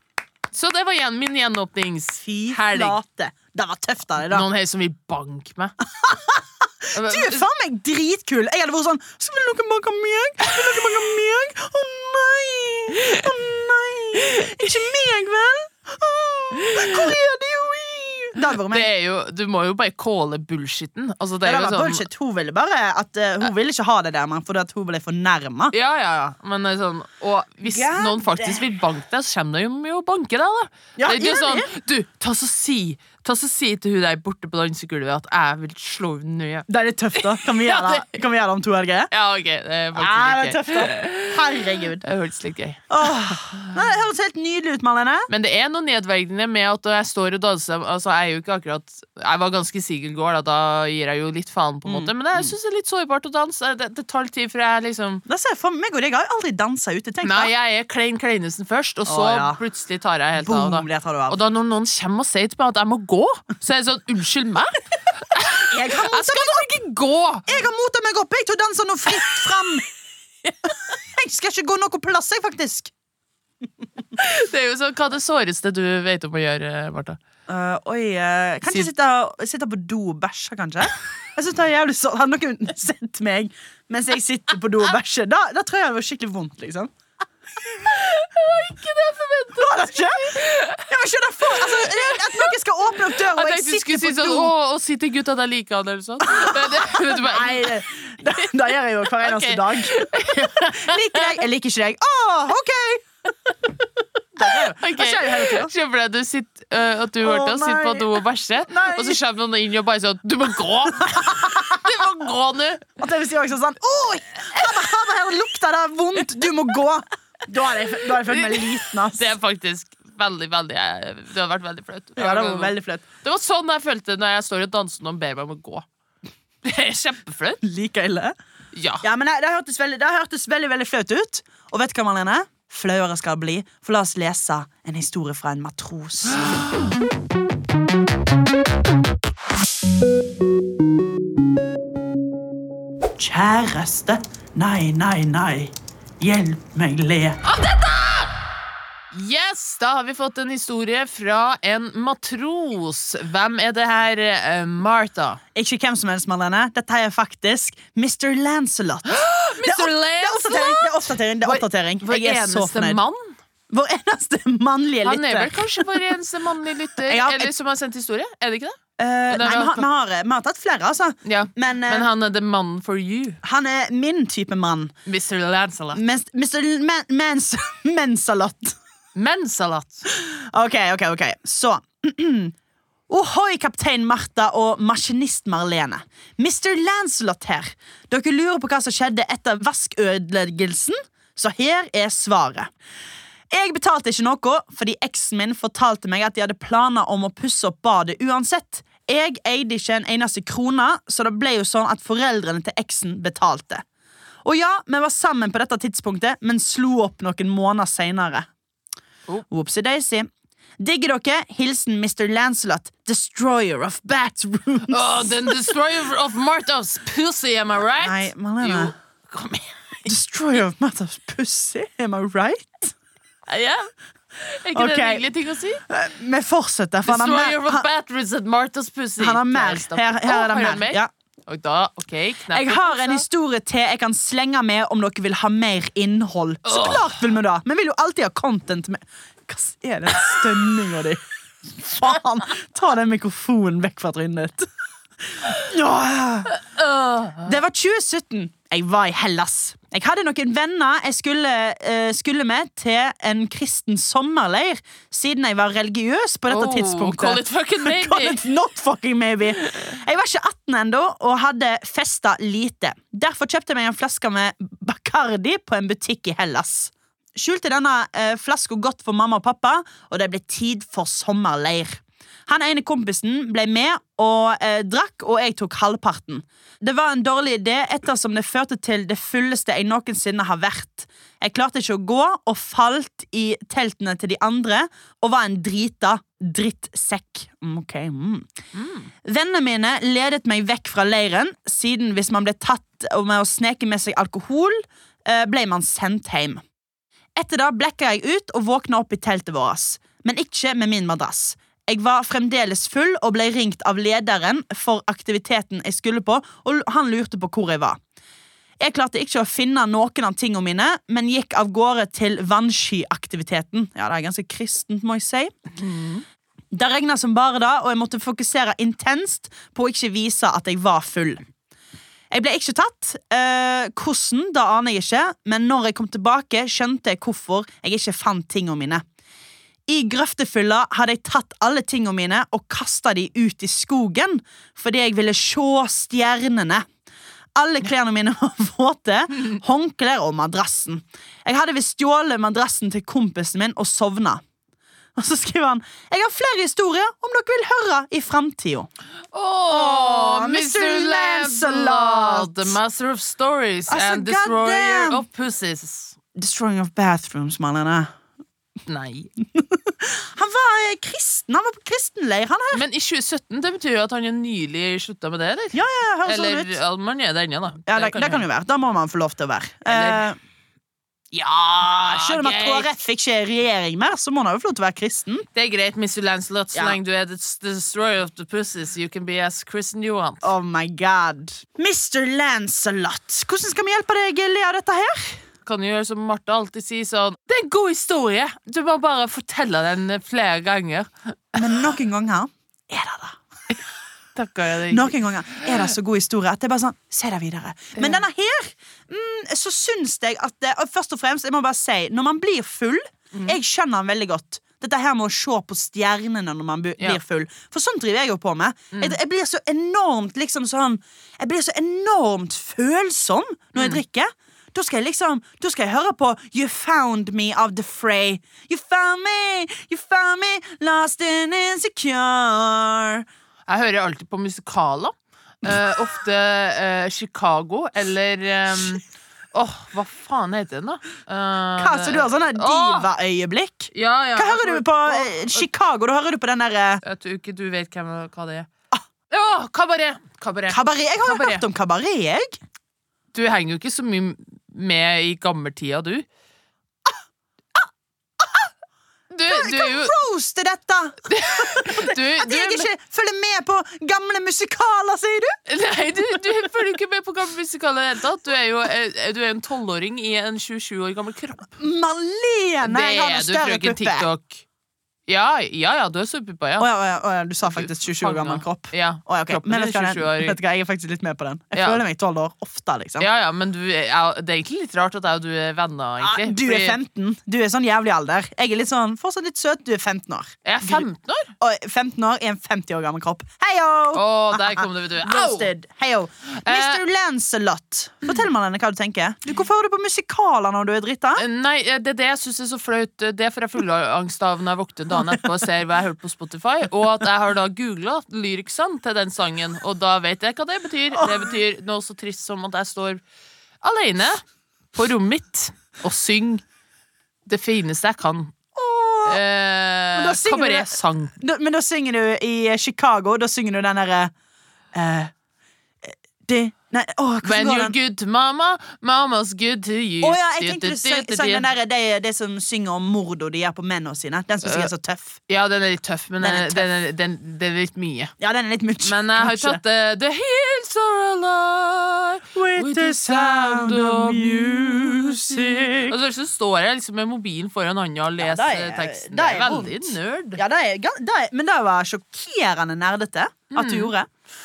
Så det var igjen min Fy gjenåpningshelg. flate. Det var tøft av deg, da. Noen her som vil banke meg. Du er faen meg dritkul! Jeg hadde vært sånn Så vil noen banke meg? Vil noen banke meg? Å nei! Å nei! Ikke meg, vel? Åh, Hvor er det jo i? Det hadde vært det meg. er jo, du må jo bare calle bullshitten. Altså, det Det er var jo sånn, bullshit. Hun ville bare at eh, Hun ville ikke ha det der, men fordi at hun ble fornærma. Ja, ja, ja. Men det er sånn, og hvis God noen faktisk vil banke deg, så kommer de jo- jo og banker deg, da. Ja, det er jo gjør sånn, du, ta så si Ta så si til hun der borte på dansegulvet at jeg vil slå henne ned. Det er litt tøft, da. Kan vi Ja, gjøre det, kan vi gjøre det om to helger? Ja, ok, det er Ja, faktisk litt Ah, det er gøy. tøft, da. Herregud. Det hørtes litt gøy. Åh. Nei, Det høres helt nydelig ut, Marlene. Men det er noe nedverdigende med at når jeg står og danser Altså, jeg er jo ikke akkurat Jeg var ganske sigel i går, da, da gir jeg jo litt faen, på en Mm, måte. Men jeg syns det er litt sårbart å danse. Det, det tar litt tid før jeg liksom Da ser jeg for meg og deg har jo aldri dansa ute. Tenk Nei, da. jeg er Klein Kleinesen først, og så Å, ja. plutselig tar jeg helt Boom, av. Da. der tar du av. Og da når noen kommer og sier til meg at jeg må gå, så er jeg sånn Unnskyld meg? Jeg har Jeg skal da ikke gå! Jeg har mota meg opp, jeg, til å danse noe fritt fram. Jeg skal ikke gå noen plass, jeg, faktisk. Det er jo sånn, Hva er det såreste du vet om å gjøre, Martha? Uh, oi, uh, kan Sitt- ikke sitte, sitte på do og bæsje, kanskje? Jeg synes det er jævlig sånn Hadde noen sett meg mens jeg sitter på do og bæsjer, da, da tror jeg det var skikkelig vondt, liksom. Det var det ikke Jeg var ikke derfor altså, det- At noen skal åpne opp døra, og Jeg jeg tenkte du sitter skulle si på sånn do Å, å si til gutta at jeg liker han, eller sånn. Men det, men du bare, Nei, det, det, det gjør jeg jo hver eneste Ok. dag. Liker deg, jeg liker ikke deg. Å, OK! Det er- Ok. det skjer jo hele tida. Se for deg du sitter, øh, at du Å, hørte å sitte på nei. do og bæsje, Nei. og så kommer noen inn og bare sånn Du må gå! Du må gå nå! At jeg vil si også sånn Oi! Her, var- her, var- her lukta det vondt! Du må gå! Da hadde jeg, f- da hadde jeg følt meg liten, ass. Det er faktisk veldig, veldig eh, Det hadde vært veldig flaut. Ja, det var veldig flaut. Det var sånn jeg følte når jeg står og danser og ber meg om å gå. Det er kjempeflaut. Like ille. Ja. Ja, men det, det, hørtes veldig, det hørtes veldig veldig flaut ut. Og vet du hva, Marlene? Flauere skal det bli, for la oss lese en historie fra en matros. Kjæreste. Nei, nei, nei. Hjelp meg le. Yes, da har vi fått en historie fra en matros. Hvem er det her? eh, Martha. Ikke hvem som helst, Marlene. Dette er faktisk Mr. Lancelot. Det er Mr. opp- Det er oppdatering. Lancelot! det er oppdatering, det er oppdatering. Vår Jeg er så eneste fornøyd. mann. Vår eneste mannlige Han er lytter. vel kanskje vår eneste mannlige lytter Jeg har- Eller som har sendt historie? Er det ikke det? Eh, nei, vi har, vi, har, vi har tatt flere, altså. Ja. Men, eh, Men han han, er the man for you. er min type mann. Mr. Lancelot. Mens, Mr. Men, mens, mensalott. Mensalat. Ok, ok, ok. Så Ohoi, kaptein Martha og maskinist Marlene. Mr. Lancelot her. Dere lurer på hva som skjedde etter vaskødeleggelsen? Så her er svaret. Jeg betalte ikke noe fordi eksen min fortalte meg at de hadde planer om å pusse opp badet uansett. Jeg eide ikke en eneste krone, så det ble jo sånn at foreldrene til eksen betalte. Og ja, vi var sammen på dette tidspunktet, men slo opp noen måneder senere. Oh. Whoopsie daisy. Digger dere? Hilsen Mr. Lancelot, destroyer of bathrooms. Åh, den Oh, destroyer of Marthas pussy, am I right? Nei, Malene. Jo, kom igjen. Destroyer of Matters pussy, am I right? Ja. Er ikke det Ok. en hyggelig ting å si? Vi fortsetter, for han har Destroyer mer. of Han, bathrooms at Marthas pussy. han har mer. Kjæresten. Her, her Åh, er det du mer. Ja. Og da, ok, knapp Jeg i har en posen. historie til jeg kan slenge med om dere vil ha mer innhold. Så Åh. klart vil vi da! Vi vil jo alltid ha content med Hva s- er den stønninga di? Faen! Ta den mikrofonen vekk fra trynet ditt. Ja. Det var 2017. Jeg var i Hellas. Jeg hadde noen venner jeg skulle, eh, skulle med til en kristen sommerleir, siden jeg var religiøs på dette Oh, tidspunktet. call it fucking maybe. Call it not fucking maybe. Jeg var ikke 18 ennå og hadde festa lite. Derfor kjøpte jeg meg en flaske med Bacardi på en butikk i Hellas. Skjulte denne eh, flaska godt for mamma og pappa, og det ble tid for sommerleir. Han ene kompisen ble med og eh, drakk, og jeg tok halvparten. Det var en dårlig idé ettersom det førte til det fulleste jeg noensinne har vært. Jeg klarte ikke å gå og falt i teltene til de andre og var en drita drittsekk. Mm, Ok, mm. Vennene mine ledet meg vekk fra leiren, siden hvis man ble tatt og med å sneke med seg alkohol, eh, ble man sendt hjem. Etter det blekka jeg ut og våkna opp i teltet vårt, men ikke med min madrass. Jeg var fremdeles full og ble ringt av lederen for aktiviteten jeg skulle på, og han lurte på hvor jeg var. Jeg klarte ikke å finne noen av tingene mine, men gikk av gårde til vannskyaktiviteten. Ja, det er ganske kristent, må jeg si. Det regna som bare da, og jeg måtte fokusere intenst på å ikke vise at jeg var full. Jeg ble ikke tatt. Eh, hvordan, det aner jeg ikke, men når jeg kom tilbake, skjønte jeg hvorfor jeg ikke fant tingene mine. I grøftefylla hadde jeg tatt alle tingene mine og kasta de ut i skogen fordi jeg ville se stjernene. Alle klærne mine var våte, håndklær og madrassen. Jeg hadde visst stjålet madrassen til kompisen min og sovna. Og så skriver han Jeg har flere historier om dere vil høre i framtida. Åh, Åh, Mr. Mr. Lancelot! Lancelot. The master of stories Altså, and destroyer goddamn. of pussies. Destroying of bathrooms, Marlene. Nei. Han var eh, kristen, han var på kristenleir, han her. Men i 2017, det betyr jo at han jo nylig slutta med det, eller? Ja, ja, høres Eller sånn ut. ja, man er det ennå, da. Ja, det, det kan jo jo være. Da må man få lov til å være. Eller- Eh, Ja, selv om at greit. KrF ikke er i regjering mer, så må han jo få lov til å være kristen. Det er greit, Mr. Lancelot. Så Ja. lenge du er the the destroyer of the pussies, you can be as Christian you want. Oh my god. Mr. Lancelot, hvordan skal vi hjelpe deg le av dette her? Kan jo gjøre som Martha alltid sier sånn Det er en god historie! Du må bare fortelle den eh, flere ganger. Men noen ganger er det det. Takker jeg deg. Noen ganger er det så god historie at det er bare sånn, se det videre. Men denne her, mm, så syns jeg at det, og Først og fremst, jeg må bare si, når man blir full Mm. Jeg skjønner den veldig godt. Dette her med å se på stjernene når man bu- Ja. Mm. blir full. For sånn driver jeg jo på med. Jeg, jeg blir så enormt liksom sånn Jeg blir så enormt følsom når Mm. jeg drikker. Da skal jeg liksom Da skal jeg høre på You Found Me av The Fray. You found me, you found me, lost and insecure. Jeg hører alltid på musikaler. Eh, ofte eh, Chicago eller eh, Åh, hva faen heter den, da? Eh, Hva, så du har sånne åh! divaøyeblikk? Ja, ja. Hva hører du på Åh, eh, Chicago? Da hører du på den der eh, Jeg tror ikke du vet hvem, hva det er. Ja, kabaret! Kabaret. Kabaret. Jeg har jo Kabaret. hørt om kabaret, jeg. Du henger jo ikke så mye med i gammeltida, du. Du, du er jo Roaste dette! du, du, At jeg er med- ikke følger med på gamle musikaler, sier du? Nei, du, du følger jo ikke med på gamle musikaler i det hele tatt. Du er jo eh, du er jo en tolvåring i en 27 år gammel kropp. Malene, jeg har er noe du, større frøken puppe. Å TikTok. Ja, ja, ja, du er superpuppa, ja. ja, å ja, å ja, du sa faktisk 27 år gammel kropp. Ja, Å ja, ok. kroppen Men din vet du, hva, er den, 27 år. vet du hva, jeg er faktisk litt med på den. Jeg Ja. føler meg 12 år ofte, liksom. Ja, ja, men du, er- ja, det er egentlig litt rart at jeg og du er venner, Ah, egentlig. du er fordi 15. Du er sånn jævlig alder. Jeg er litt sånn, fortsatt litt søt. Du er 15 år. Jeg er 15 år! Og 15 år i en 50 år gammel kropp. Heio! Å, der kom det, vet du. Au! Roasted. Heio. Mr. Lancelot. Fortell meg denne hva du tenker. Du, hvorfor hører du Eh, på musikaler når du er drita? Nei, det er det jeg syns er så flaut. Det får jeg fullangst av når jeg våkner dagen etterpå og ser hva jeg hørte på Spotify, og at jeg har da googla lyriksene til den sangen, og da vet jeg hva det betyr. Det betyr noe så trist som at jeg står alene på rommet mitt og synger det fineste jeg kan. Eh, Ah, da synger du det. Kabaretsang. Da, men da synger du i eh, Chicago, da synger du den derre eh, de, Nei, åh, hvordan When går you're den? good to mama, mama's good to you. Å ja, jeg tenkte du sang, sang den derre de, de som synger om mord og de gjør på mennene sine. Den som synger så tøff. Ja, den er litt tøff, men Den den er er, tøff. den er, den, den er litt mye. Ja, den er litt mye. Men jeg har kanskje. tatt uh, The hills are alive With the sound of music. Og så, så står jeg liksom med mobilen foran hånda og Ja, leser da er- teksten. da Det er er veldig vondt. nerd. Ja, det er, gan- det er, men det var sjokkerende nerdete at du gjorde.